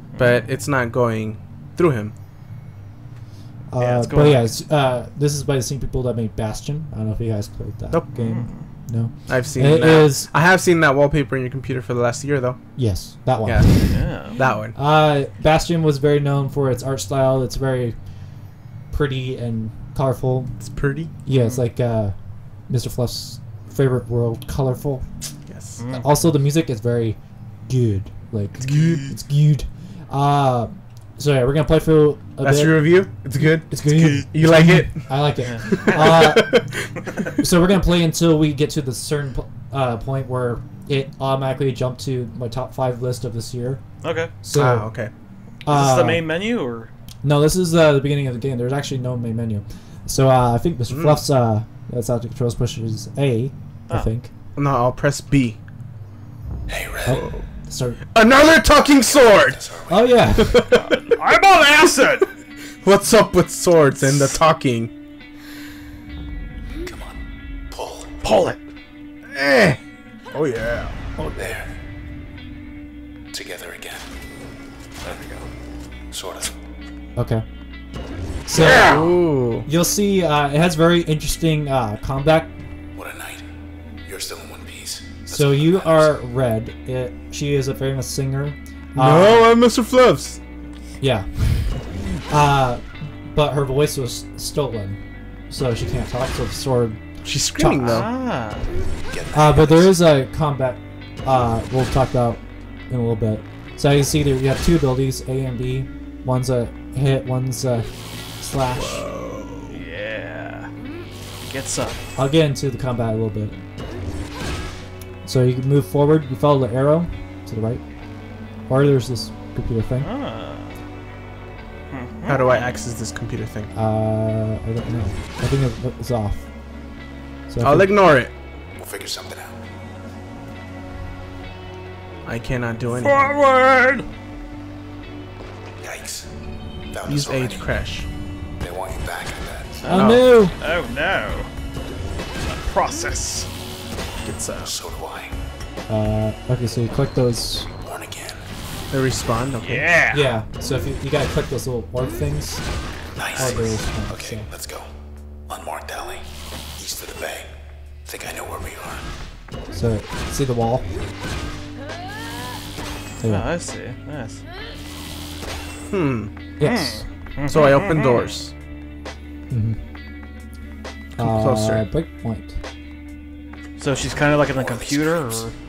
But it's not going through him. Uh, Yeah, it's but going- yeah, it's, uh, this is by the same people that made Bastion. I don't know if you guys played that Nope. game. No. I've seen It that. is- I have seen that wallpaper in your computer for the last year, though. Yes, that one. Yeah, Yeah. that one. Uh, Bastion was very known for its art style. It's very pretty and colorful. It's pretty. Yeah, it's like uh, Mr. Fluff's favorite world, colorful. Yes. Mm. Also, the music is very good. Like it's good. It's good. Uh, so yeah, we're gonna play through. A That's bit. your review. It's good. It's good. You like it? I like it. Yeah. Uh, so we're gonna play until we get to the certain uh, point where it automatically jumped to my top five list of this year. Okay. So ah, okay. Is this uh, the main menu or? No, this is uh, the beginning of the game. There's actually no main menu. So uh, I think Mr. Mm. Fluff's uh, that's out to controls pushes A. I Oh. think. No, I'll press B. Hey, Red. Oh, so Another talking sword. oh yeah. I'm on acid. What's up with swords and the talking? Come on. Pull. Pull it. Eh. Oh yeah. Oh There. Together again. There we go. Sort of. okay. So Ooh. you'll see uh, it has very interesting uh, combat. What a night. You're still in one piece. That's So you are Red. It, she is a famous singer. Uh, No, I'm Mr. Fluffs. Yeah. Uh, but her voice was stolen, so she can't talk. So the sword. She's screaming though. Ah. Uh, but there is a combat. Uh, we'll talk about in a little bit. So you can see there you have two abilities, A and B. One's a hit, one's a slash. Yeah. Get some. I'll get into the combat a little bit. So you can move forward. You follow the arrow to the right, or there's this computer thing. Ah. How do I access this computer thing? Uh, I don't know. I think it's off. So I I'll think- ignore it. We'll figure something out. I cannot do anything. Forward. Yikes. Found Use us A already. to crash. They want you back, I bet. Oh Oh. no! Oh no. A process. It's uh, So do I. Uh, okay, so you click those. Born again. they respawn. Okay. Yeah. Yeah. So if you, you gotta click those little orb things. Nice. There is Okay, so. let's go. Unmarked alley. East of the bay. Think I know where we are. So see the wall. Oh, I see. Nice. Hmm. Yes. So I open doors. Mm-hmm. Come closer. Uh, breakpoint. So she's kind of like in the computer, or